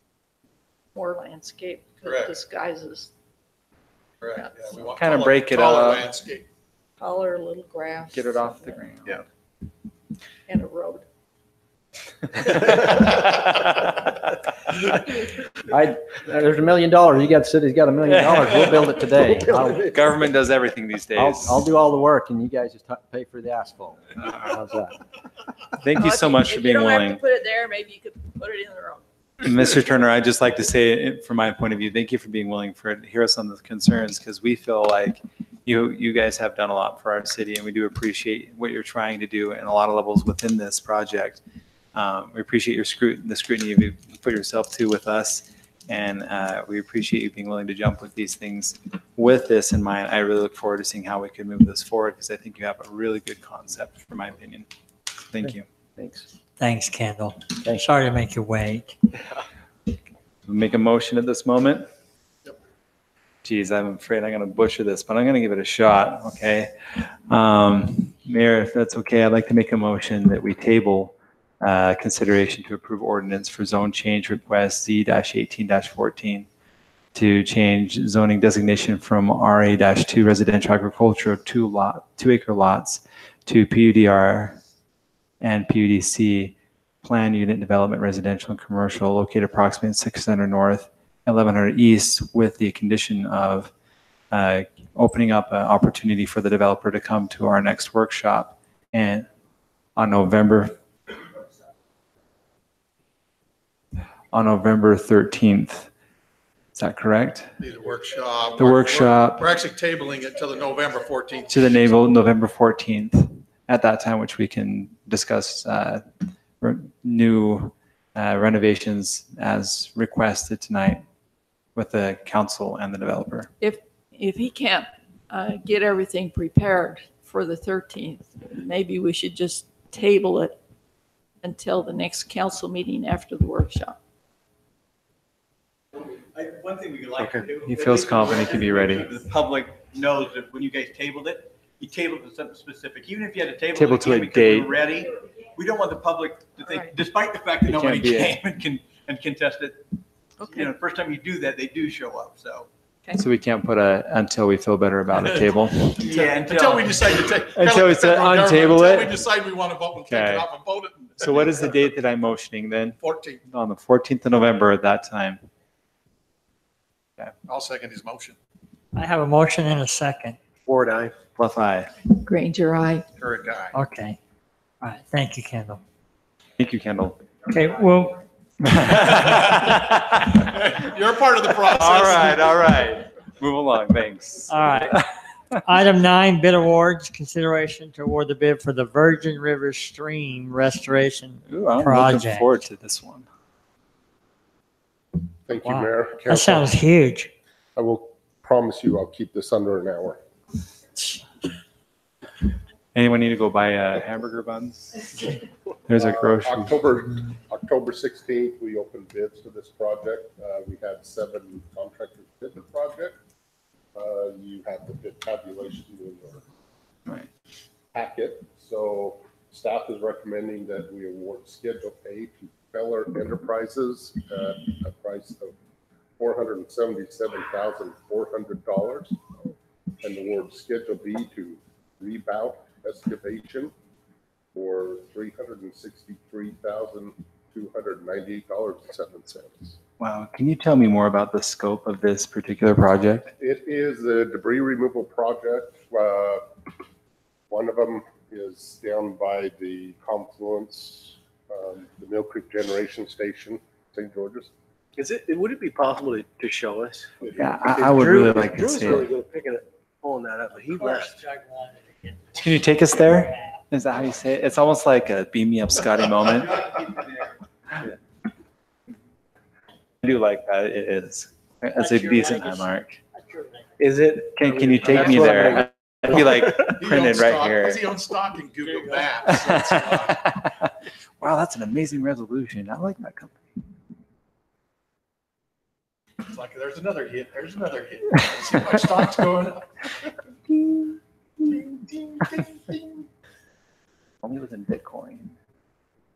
more landscape. 'cause Correct. It disguises Correct, yeah, we want Kinda taller- break it taller up. Landscape, taller little grass. Get it off the ground. Yeah. And a road. I, Uh, there's a million dollars. You got, city's got a million dollars. We'll build it today. I'll, Government does everything these days. I'll, I'll do all the work and you guys just hu- pay for the asphalt. How's that? Thank you so much for being Oh, If you don't have willing. to put it there, maybe you could put it in the road. Mr. Turner, I'd just like to say, it from my point of view, thank you for being willing for, to hear us on the concerns, because we feel like you, you guys have done a lot for our city, and we do appreciate what you're trying to do in a lot of levels within this project. Um, We appreciate your scrutiny, the scrutiny you put yourself to with us, and uh, we appreciate you being willing to jump with these things. With this in mind, I really look forward to seeing how we can move this forward, because I think you have a really good concept, from my opinion. Thank you. Thanks. Thanks, Kendall. Thanks. Sorry to make you wait. make a motion at this moment? Yep. Geez, I'm afraid I'm going to butcher this, but I'm going to give it a shot, okay? Um, Mayor, if that's okay, I'd like to make a motion that we table uh, consideration to approve ordinance for zone change request Z-18-14 to change zoning designation from RA-2 residential agriculture of two lot, two acre lots to PUDR and PUDC plan unit development residential and commercial located approximately 600 north, 1100 east with the condition of uh, opening up an opportunity for the developer to come to our next workshop and on November on November 13th. Is that correct? need a workshop. The We're- workshop. We're actually tabling it till the November 14th. to the naval November 14th at that time, which we can discuss uh, re- new uh, renovations as requested tonight with the council and the developer. If he can't uh, get everything prepared for the 13th, maybe we should just table it until the next council meeting after the workshop. I, one thing we could like to Okay. do. He feels confident he can be ready. The public knows that when you guys tabled it, you tabled it to something specific, even if you had a table. Table to a date. Ready, we don't want the public to Right. think, despite the fact that It can't nobody be a- came and can, and contest it, you Okay, know, first time you do that, they do show up, so. So we can't put a, until we feel better about a table. Yeah, Until we decide to take. kinda Until like it's, the federal uh, government, untable until it. We decide we want to vote and take Okay. it off and vote it. So what is the date that I'm motioning then? 14th. On the 14th of November at that time. I'll second his motion. I have a motion and a second. Ford, I. Bluff eye. Granger, I. Third guy. Okay. All right. Thank you, Kendall. Thank you, Kendall. Okay, well, You're a part of the process. All right, all right. Move along, thanks. all right. Item nine, bid awards, consideration to award the bid for the Virgin River Stream Restoration. Ooh, I'm looking Project. forward to this one. Thank you, Wow. Mayor. That Council. sounds huge. I will promise you I'll keep this under an hour. Anyone need to go buy uh, hamburger buns? There's a grocery. October, October 16th, we opened bids for this project. Uh, We had seven contractors bid the project. Uh, You have the bid tabulation in your Right. packet. So staff is recommending that we award Schedule A to Feller Enterprises at a price of $477,400 and award Schedule B to Rebout Excavation for $363,298.07. Wow. Can you tell me more about the scope of this particular project? It is a debris removal project. Uh, One of them is down by the confluence, um, the Mill Creek Generation Station, St. George's. Is it, would it be possible to, to show us? Yeah, I, I would Drew- really like to Drew's see really it. good at picking it, pulling that up, but he left. Can you take us there? Is that how you say it? It's almost like a beam me up Scotty moment. I do like that. It is. That's a decent high mark. Is it? Can, can you take That's me what I'm there? I'd be like He printed owns right stock- here. He owns stock in Google Maps. so it's, uh, wow, that's an amazing resolution. I like that company. It's like, there's another hit, there's another hit. See my stock's going up. Ding, ding, ding, ding. Only was in Bitcoin.